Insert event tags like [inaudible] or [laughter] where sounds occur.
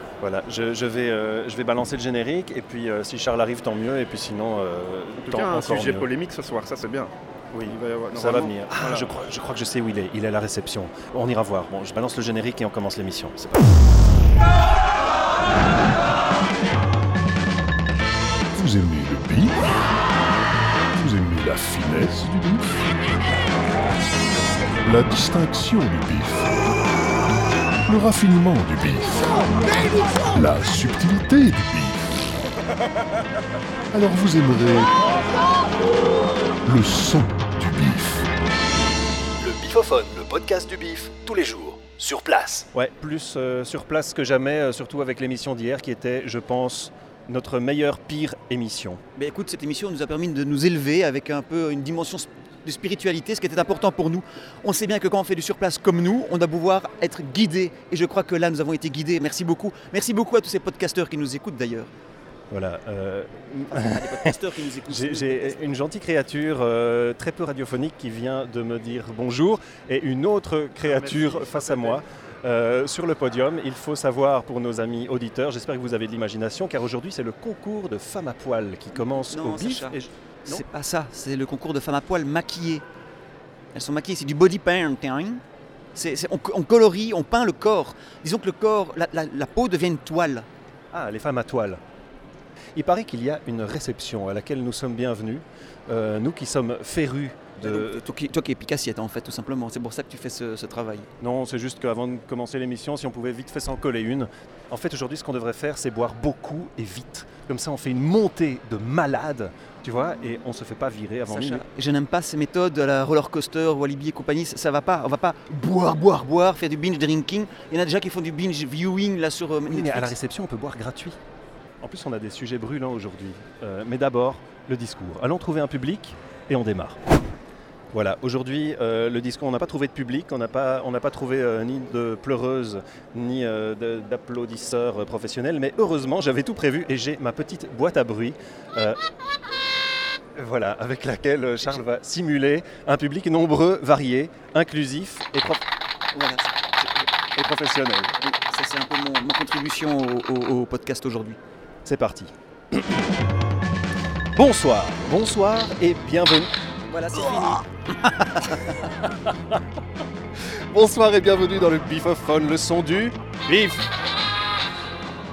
Voilà, je, je vais, euh, je vais balancer le générique et puis euh, si Charles arrive, tant mieux. Et puis sinon, euh, En tout tant cas, un encore sujet mieux. polémique ce soir, ça c'est bien. Oui, Il va y avoir- ça va normalement- venir. Ah, Voilà. je, crois, je crois que je sais où il est. Il est à la réception. On ira voir. Bon, je balance le générique et on commence l'émission. C'est parti. Vous aimez le bif Vous aimez la finesse du bif La distinction du bif Le raffinement du bif La subtilité du bif Alors vous aimerez le sang du bif. Le Bifophone, le podcast du bif, tous les jours, sur place. Ouais, plus euh, sur place que jamais, euh, surtout avec l'émission d'hier qui était, je pense, notre meilleure, pire émission. Mais écoute, cette émission nous a permis de nous élever avec un peu une dimension sp- de spiritualité, ce qui était important pour nous. On sait bien que quand on fait du surplace comme nous, on doit pouvoir être guidé. Et je crois que là, nous avons été guidés. Merci beaucoup. Merci beaucoup à tous ces podcasteurs qui nous écoutent d'ailleurs. [laughs] Voilà. euh, À les podcasteurs qui nous écoutent. J'ai- J'ai une gentille créature euh, très peu radiophonique qui vient de me dire bonjour et une autre créature Ah, merci, face à moi. euh, sur le podium, il faut savoir pour nos amis auditeurs, j'espère que vous avez de l'imagination, car aujourd'hui c'est le concours de femmes à poil qui commence Non, au bif. Sacha. et je- Non. C'est pas ça, c'est le concours de femmes à poil maquillées. Elles sont maquillées, c'est du body painting. C'est- c'est- on, co- on colorie, on peint le corps. Disons que le corps, la, la- la peau devient une toile. Ah, les femmes à toile. Il paraît qu'il y a une réception à laquelle nous sommes bienvenus, euh, nous qui sommes férus de, Bah, Donc, toi, qui, toi qui es picassiette en fait, tout simplement. C'est pour ça que tu fais ce- ce travail. Non, c'est juste qu'avant de commencer l'émission, si on pouvait vite fait s'en coller une. En fait, aujourd'hui, ce qu'on devrait faire, c'est boire beaucoup et vite. Comme ça, on fait une montée de malade, tu vois, et on se fait pas virer avant Sacha, minuit. je n'aime pas ces méthodes, la roller coaster, Walibi et compagnie, ça, ça va pas. On va pas boire, boire, boire, faire du binge drinking. Il y en a déjà qui font du binge viewing là sur euh, Oui, mais à la Netflix. réception, on peut boire gratuit. En plus, on a des sujets brûlants aujourd'hui. Euh, mais d'abord, le discours. Allons trouver un public et on démarre. Voilà, aujourd'hui, euh, le discours, on n'a pas trouvé de public, on n'a pas, on n'a pas trouvé euh, ni de pleureuses, ni euh, de- d'applaudisseurs euh, professionnels, mais heureusement, j'avais tout prévu et j'ai ma petite boîte à bruit. euh, voilà, avec laquelle euh, Charles va simuler un public nombreux, varié, inclusif et, prof- Voilà, c'est- et professionnel. oui, ça c'est un peu mon, ma contribution au, au- au podcast aujourd'hui. C'est parti. Bonsoir, bonsoir et bienvenue. Voilà, c'est fini. Bonsoir et bienvenue dans le Bifophone, le son du bif.